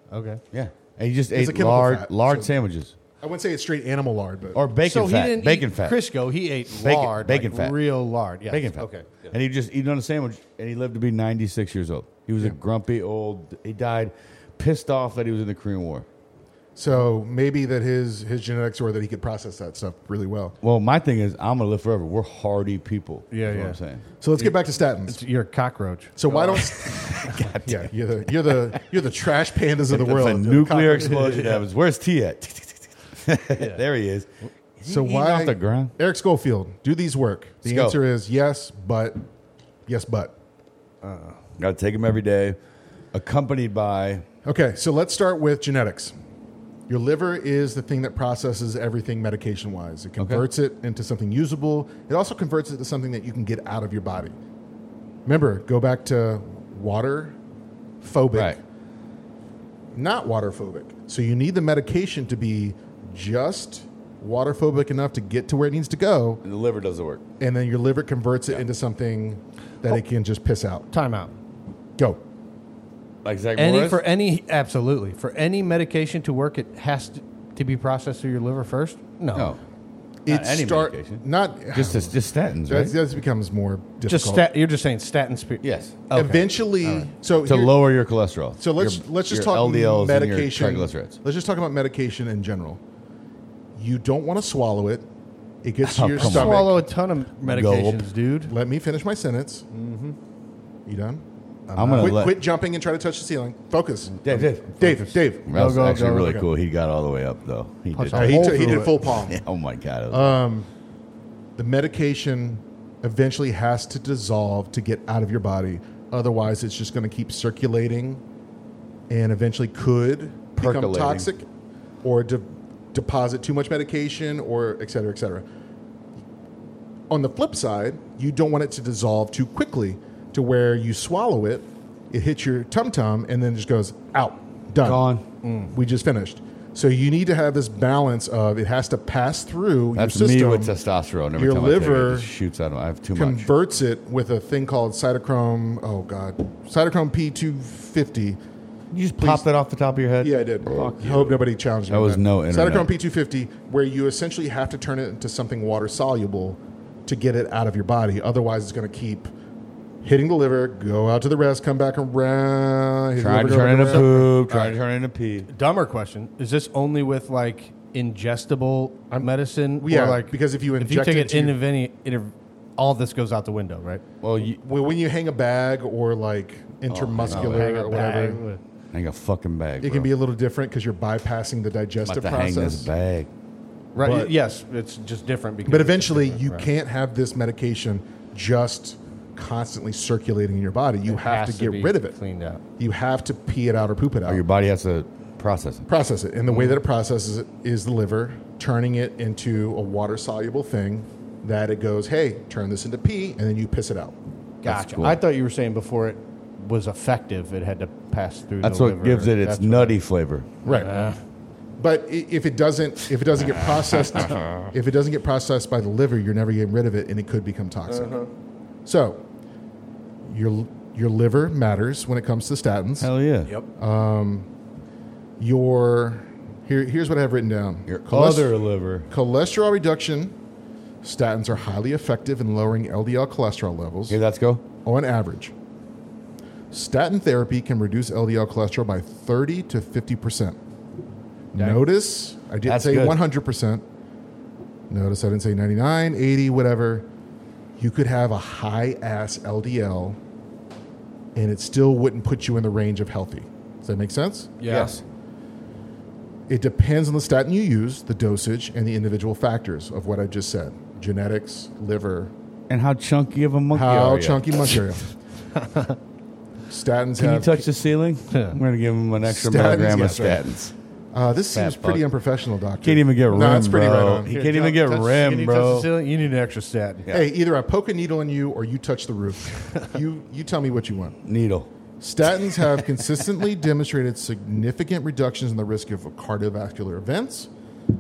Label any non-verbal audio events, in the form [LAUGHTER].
Okay. yeah. And he just It's a ate chemical lard fat, lard so- sandwiches I wouldn't say it's straight animal lard, but or bacon so fat. he didn't bacon eat fat. Crisco. He ate Bacon- lard, bacon like fat. real lard. Yes. Bacon fat. Okay. Yeah. And he just eating on a sandwich, and he lived to be 96 years old. He was a grumpy old. He died pissed off that he was in the Korean War. so maybe that his his genetics were that he could process that stuff really well. Well, my thing is, I'm gonna live forever. We're hardy people. is Yeah, what yeah. I'm saying. So let's get back to statins. It's- You're a cockroach. So why don't? yeah, you're the you're the you're the trash pandas of the If world. a You're the [LAUGHS] nuclear cockroach. explosion happens. Where's T at? [LAUGHS] there he is. Is So he eating why off the ground? Eric Schofield, do these work? The Let's go. answer is yes, but yes, but. Got to take him every day, accompanied by Okay, so let's start with genetics. Your liver is the thing that processes everything medication wise. It converts it into something usable. It also converts it to something that you can get out of your body. Remember, go back to water phobic, right. not water phobic. So you need the medication to be just water phobic enough to get to where it needs to go, And the liver does the work. and then your liver converts it into something Oh. that it can just piss out. Time out. Go. Like Zach Any Morris. for any absolutely for any medication to work, it has to, to be processed through your liver first. No. no, It Not any start medication. not just just statins, right? that's, that's becomes more difficult. Just stat, you're just saying statin. Spe- yes. Eventually, so to here- lower your cholesterol. So let's Your- let's just your talk LDLs and your medication. triglycerides. Let's just talk about medication in general. You don't want to swallow it. It gets to Oh, your come on. stomach. Swallow a ton of medications, Gulp. dude. Let me finish my sentence. Mm-hmm. You done? I'm gonna Uh-huh. Quit, let quit jumping and try to touch the ceiling. Focus. Dave. Dave. Dave, Dave. That was go, actually go, really go. cool. He got all the way up though. He did. Uh, out. he, Roll took- he through did it. full [LAUGHS] palm. Oh my god. it was- The medication eventually has to dissolve to get out of your body. Otherwise, it's just going to keep circulating and eventually could become Percolating. toxic or de- deposit too much medication or et cetera, et cetera. On the flip side, you don't want it to dissolve too quickly to where you swallow it, it hits your tum tum, and then just goes out. Done. Mm. Gone. We just finished. So you need to have this balance of it has to pass through That's your system me with testosterone. Every your time I liver take it, it just shoots out. of- I have too much. converts it with a thing called cytochrome. Oh God, cytochrome P two fifty. You just popped that off the top of your head. Yeah, I did. Fuck you. Hope nobody challenged me. That on was no internet. cytochrome P two fifty, where you essentially have to turn it into something water soluble to get it out of your body. Otherwise, it's going to keep hitting the liver, go out to the rest, come back around. hit the Try to liver, go turn back into around. poop. Try to turn into pee. Dumber question. Is this only with like ingestible medicine? Yeah, or like because if you if you inject take it it to your- intraveni- inter- all this goes out the window, right? Well, you When when you hang a bag or like Oh, intermuscular or whatever, hang a fucking bag. it bro. can be a little different because you're bypassing the I'm digestive about to hang this process. bag. Right. But- yes, it's just different because. But it's eventually, different, you right. can't have this medication just constantly circulating in your body. You It have to has get be rid of it. Cleaned out. You have to pee it out or poop it out. Or Oh, your body has to process it. process it. And the way Mm-hmm. that it processes it is the liver turning it into a water soluble thing that it goes, hey, turn this into pee, and then you piss it out. Gotcha. cool. I thought you were saying before it was effective, it had to pass through. That's the what liver. gives it its That's what- nutty flavor. Right. Uh-huh. but i- if it doesn't, if it doesn't get [LAUGHS] processed, Uh-huh. if it doesn't get processed by the liver, you're never getting rid of it, and it could become toxic. Uh-huh. So, your your liver matters when it comes to statins. Hell yeah. Yep. Uh, Your here, here's what I have written down. Your Cholest- other liver. cholesterol reduction. Statins are highly effective in lowering LDL cholesterol levels. Here, let's go. on average. Statin therapy can reduce LDL cholesterol by 30 to 50%. Notice I didn't That's say good. 100%. Notice I didn't say 99, 80, whatever. You could have a high ass LDL and it still wouldn't put you in the range of healthy. Does that make sense? Yes. It depends on the statin you use, the dosage, and the individual factors of what I just said genetics, liver, And how chunky of a monkey how are you? chunky monkey are [LAUGHS] you? Statins Can you have touch the ceiling? I'm going to give him an extra Statins, milligram of yes, right. statins. Uh, this Fat seems pretty fuck. unprofessional, doctor. Can't even get rim, No, that's pretty bro. right on. He can't even get rim, bro. You need an extra statin. Hey, either I poke a needle in you or you touch the roof. you you tell me what you want. Needle. Statins have consistently demonstrated significant reductions in the risk of cardiovascular events.